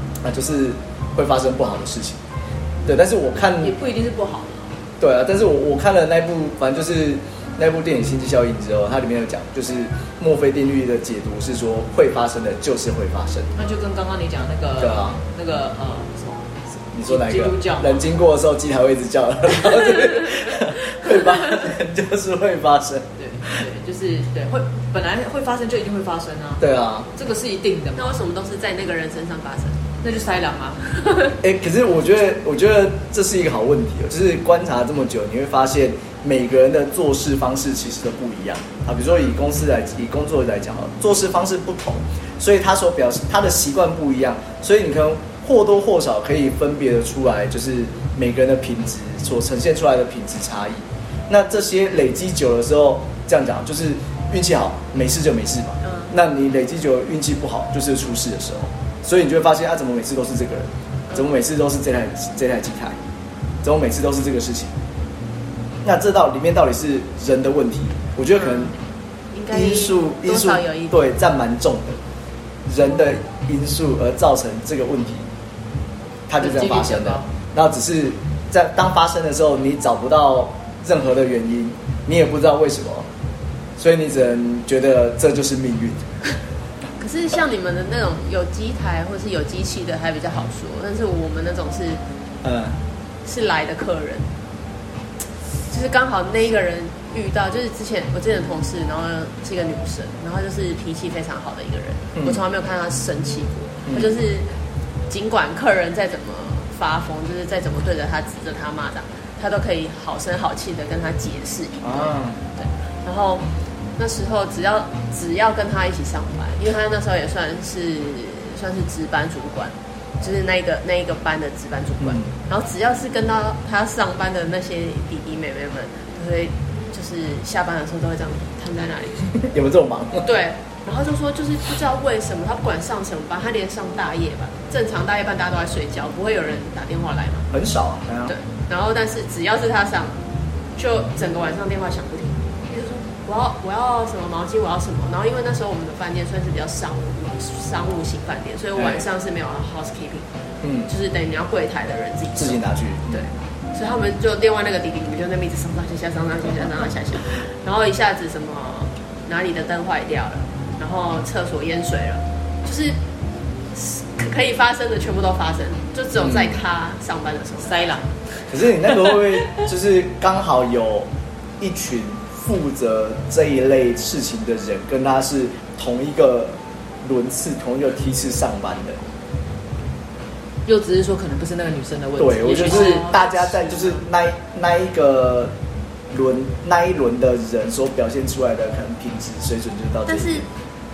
啊，就是会发生不好的事情。对，但是我看也不一定是不好对啊，但是我我看了那部，反正就是那部电影《星际效应》之后，它里面有讲，就是墨菲定律的解读是说，会发生的就是会发生。那就跟刚刚你讲那个对啊那个呃什么你说哪一基个督教？人经过的时候，鸡还会一直叫，然后就是 会发生，就是会发生。对对，就是对会本来会发生就一定会发生啊，对啊，这个是一定的嘛，那为什么都是在那个人身上发生？那就塞狼啊。哎、可是我觉得，我觉得这是一个好问题哦。就是观察这么久，你会发现每个人的做事方式其实都不一样啊。比如说以公司来，以工作来讲哦，做事方式不同，所以他所表示他的习惯不一样，所以你可能或多或少可以分别的出来，就是每个人的品质所呈现出来的品质差异。那这些累积久了之后，这样讲就是运气好，没事就没事嘛。嗯那你累积久了运气不好，就是出事的时候，所以你就会发现啊，怎么每次都是这个人，怎么每次都是这台这台机台，怎么每次都是这个事情？那这到里面到底是人的问题？我觉得可能应该因素因多素少有一点。对占蛮重的，人的因素而造成这个问题，它就这样发生几率比较的高。然后只是在当发生的时候，你找不到任何的原因，你也不知道为什么，所以你只能觉得这就是命运。可是像你们的那种有机台或是有机器的还比较好说，但是我们那种是嗯，是来的客人，就是刚好那一个人遇到，就是之前我之前的同事，然后是一个女生，然后就是脾气非常好的一个人，嗯我从来没有看到她生气过，嗯她就是尽管客人再怎么发疯，就是再怎么对着她指着她骂她，她都可以好声好气的跟她解释一顿。啊，对，然后那时候只要只要跟他一起上班，因为他那时候也算是算是值班主管，就是那一个那一个班的值班主管。嗯然后只要是跟到他上班的那些弟弟妹妹们，都会就是下班的时候都会这样瘫在那里。有没有这种忙？对，然后就说就是不知道为什么他不管上什么班，他连上大夜班，正常大夜班大家都在睡觉，不会有人打电话来嘛。很少啊，对啊对，然后但是只要是他上，就整个晚上电话响不停，一直说我要我要什么毛巾，我要什么。然后因为那时候我们的饭店算是比较商务商务型饭店，所以我晚上是没有 housekeeping，嗯，就是等于你要柜台的人自己自己收拿去。对，所以他们就另外那个弟弟，你们就在那边一直上上下下，上上下下，上上下下，然后一下子什么哪里的灯坏掉了，然后厕所淹水了，就是可可以发生的全部都发生，就只有在他上班的时候。嗯塞狼，可是你那个会不会就是刚好有一群负责这一类事情的人，跟他是同一个轮次、同一个梯次上班的？又只是说可能不是那个女生的问题，对，我也觉许得是是大家在就是那一那一个轮那一轮的人所表现出来的可能品质水准就到这但里。是，